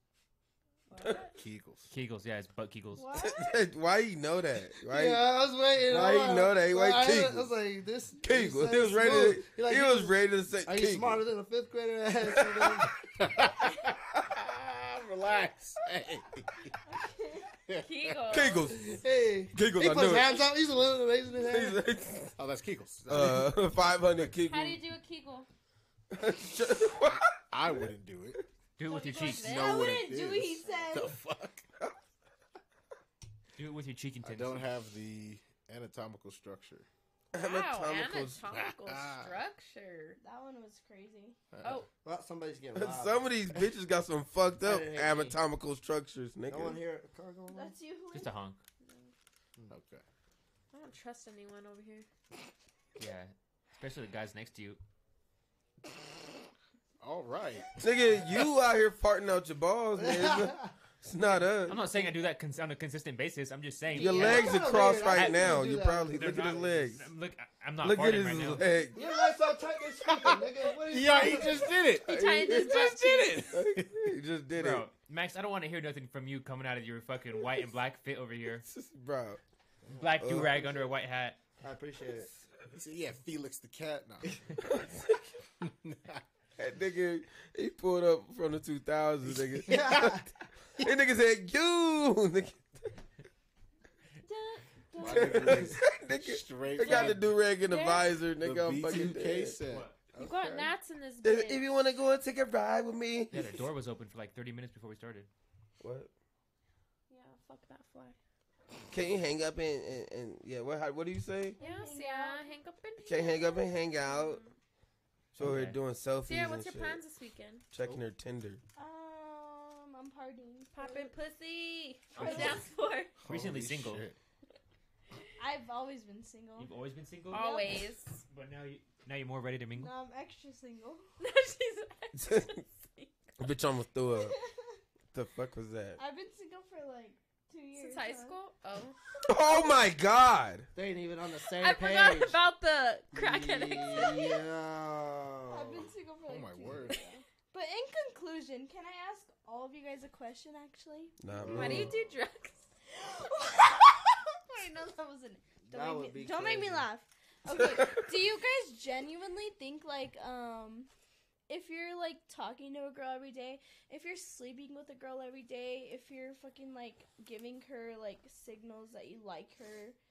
Kegels. Kegels. Yeah, it's butt Kegels. Why you know that? Why? yeah, I was waiting. Why you I'm like- know that? He I- like I, Kegels. was like, this. Kegels. this He was sounds ready. smooth. To, You're like, he you- was ready to say. Are you Kegels. smarter than a fifth grader? ass? Relax. Kegel. Kegels. hey, Kegels, He I puts knew it. hands out. He's literally raising his hands. Oh, that's Kegels. uh, five hundred How do you Kegels. do a Kegel? What? I wouldn't do it. Do it with your Don't you cheeks. like that? No, I wouldn't it do is. it, he said. The fuck? Do it with your cheek and I tits. don't have the anatomical structure. Wow, Anatomical. anatomical structure. That one was crazy. Oh, Well, somebody's getting robbed. Some of these bitches got some fucked up I didn't hear anatomical structures, No one nigga. here at Cargo. Lounge? That's you. Just a honk. Hmm. Okay. I don't trust anyone over here. Yeah, especially the guys next to you. All right. Nigga, you out here farting out your balls, man. It's not us. I'm not saying I do that cons- on a consistent basis. I'm just saying. Your Yeah. legs are Yeah. crossed right I- now. do You that. probably They're look at not- his legs. I'm- Look, I- I'm not Look at farting his right now. leg. Your legs are tight as fucking, nigga. What are you Yeah, he just did it. He tried his best. did he just did Bro, Max, I don't want to hear nothing from you coming out of your fucking white and black fit over here. it, bro. Black do rag under a white hat. I appreciate it. He said, yeah, Felix the cat. No. That nigga, he pulled up from the 2000s, nigga. Yeah. that nigga said, "You, nigga." My nigga was nigga, Straight. they got the from do rag in the Yeah. visor, the nigga. I'm fucking B2K dead. set. You got gnats in this If, if bitch. you want to go and take a ride with me, Yeah, the door was open for like 30 minutes before we started. what? Yeah, fuck that fly. Can you hang up and, and, and yeah? What? how- What do you say? Yeah, Sierra, hang up in here. Can't hang up and hang out. So we're Okay. Oh. doing selfies Sierra, and what's your shit. plans this weekend? Checking her Tinder. Um, I'm partying. Popping pussy on Oh, the shit. dance floor. Recently Holy single. shit. I've always been single. You've always been single, Oh. Always. but now you now you're more ready to mingle. No, I'm extra single. No, she's actually Bitch, almost threw up. the fuck was that? I've been single for like two years. Since high huh? school? Oh. Oh my god! They ain't even on the same I page. forgot about the crack addict. Yo. I've been single for Oh like my two word. years. now. But in conclusion, can I ask all of you guys a question actually? Nah, Why do you do drugs? Wait, no, that wasn't. it. Don't, That make, would me, be don't make me crazy. laugh. Okay, do you guys genuinely think like um, if you're like talking to a girl every day, if you're sleeping with a girl every day, if you're fucking like giving her like signals that you like her,